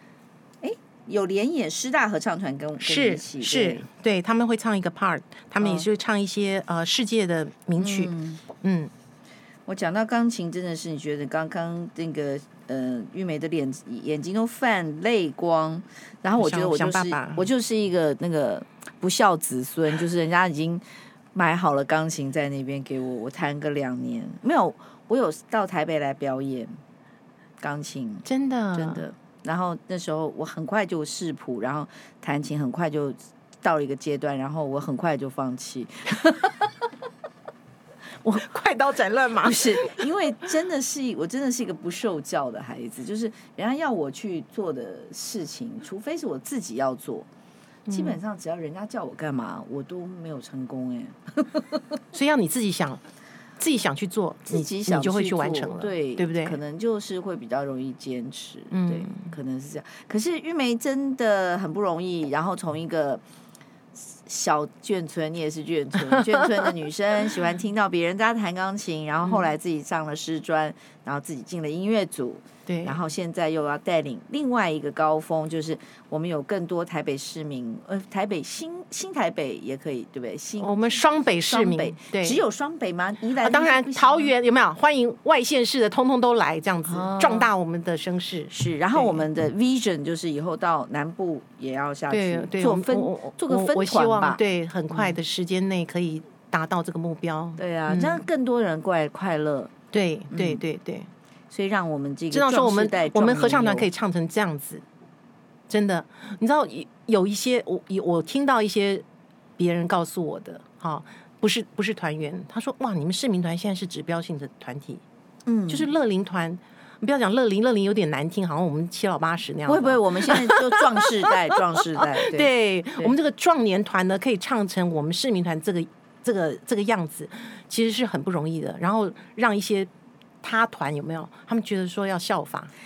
哎，有联演师大合唱团跟跟我们一是起是，对，他们会唱一个 part，他们也嗯是会唱一些、呃世界的名曲对，嗯嗯，我讲到钢琴，真的是你觉得刚刚那个呃玉梅的脸眼睛都泛泪光，然后我觉得我我就想是我想爸爸我就是一个那个不孝子孙，就是人家已经买好了钢琴在那边给我，我弹个两年，没有，我有到台北来表演钢琴，真的真的。然后那时候我很快就视谱，然后弹琴很快就到了一个阶段，然后我很快就放弃，快刀斩乱麻不，是，因为真的是我真的是一个不受教的孩子，就是人家要我去做的事情，除非是我自己要做，基本上只要人家叫我干嘛，我都没有成功哎、所以要你自己想，自己想去做，自己想你就会去做完成了，对对不对？可能就是会比较容易坚持，嗯对，可能是这样。可是玉梅真的很不容易，然后从一个。小眷村，你也是眷村，眷村的女生喜欢听到别人家弹钢琴，然后后嗯来自己上了师专，然后自己进了音乐组，对，然后现在又要带领另外一个高峰，就是我们有更多台北市民，呃，台北新新台北也可以，对不对？新我们双北市双民北，对，只有双北吗？宜啊，兰、当然，桃园有没有欢迎外县市的，通通都来，这样子、哦壮大我们的声势。是。然后对我们的 vision 就是以后到南部也要下去对对，做我们分我我做个我分我希团吧望对，很快的时间内可以达到这个目标。对啊，这样更多人过来快乐，对对对对，所以让我们这个知道说我壮们世代我们壮合唱团年可以唱成这样子，真的，你知道有有一些我有我听到一些别人告诉我的，哈、不是不是团员，他说哇，你们市民团现在是指标性的团体，有嗯，就是乐龄团。你不要讲乐龄，乐龄有点难听，好像我们七老八十那样。啊不会不会，我们现在就壮世代，壮世代，对 对我们这个壮年团呢，可以唱成我们市民团这个这个这个样子，其实是很不容易的。然后让一些他团有没有，他们觉得说要效法，